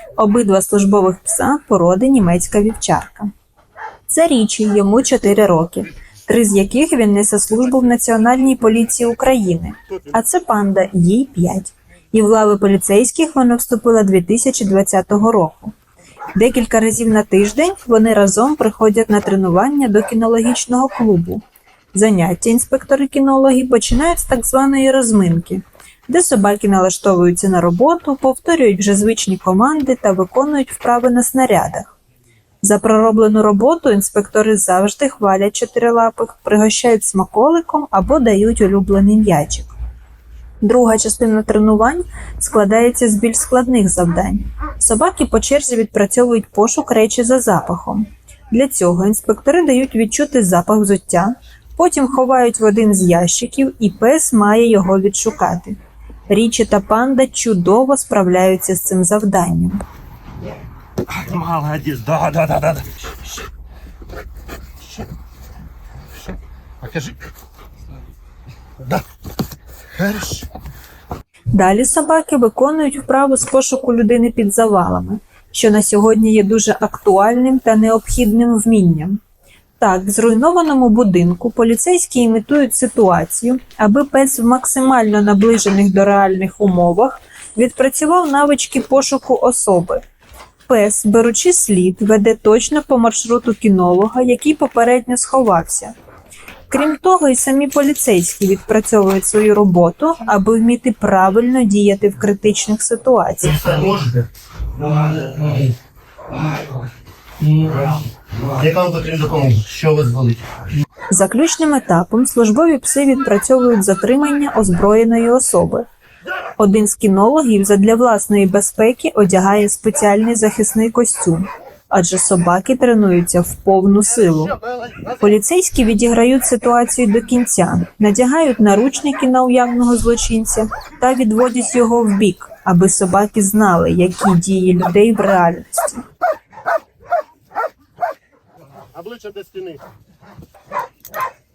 Обидва службових пса породи німецька вівчарка. Це річі йому 4 роки, три з яких він несе службу в Національній поліції України, а це панда їй 5. І в лави поліцейських вона вступила 2020 року. Декілька разів на тиждень вони разом приходять на тренування до кінологічного клубу. Заняття інспектори-кінологи починають з так званої розминки, де собаки налаштовуються на роботу, повторюють вже звичні команди та виконують вправи на снарядах. За пророблену роботу інспектори завжди хвалять чотирилапих, пригощають смаколиком або дають улюблений м'ячик. Друга частина тренувань складається з більш складних завдань. Собаки по черзі відпрацьовують пошук речі за запахом. Для цього інспектори дають відчути запах взуття, потім ховають в один з ящиків, і пес має його відшукати. Річі та панда чудово справляються з цим завданням. Молодец, да, да, да, да. да. Покажи. Да. Хорошо. Далі собаки виконують вправу з пошуку людини під завалами, що на сьогодні є дуже актуальним та необхідним вмінням. Так, в зруйнованому будинку поліцейські імітують ситуацію, аби пес в максимально наближених до реальних умовах відпрацював навички пошуку особи. Пес, беручи слід, веде точно по маршруту кінолога, який попередньо сховався. Крім того, і самі поліцейські відпрацьовують свою роботу, аби вміти правильно діяти в критичних ситуаціях. Яка вам потрібна допомога? Що вас болить? Заключним етапом службові пси відпрацьовують затримання озброєної особи. Один з кінологів задля власної безпеки одягає спеціальний захисний костюм, адже собаки тренуються в повну силу. Поліцейські відіграють ситуацію до кінця, надягають наручники на уявного злочинця та відводять його в бік, аби собаки знали, які дії людей в реальності. Обличчя до стіни.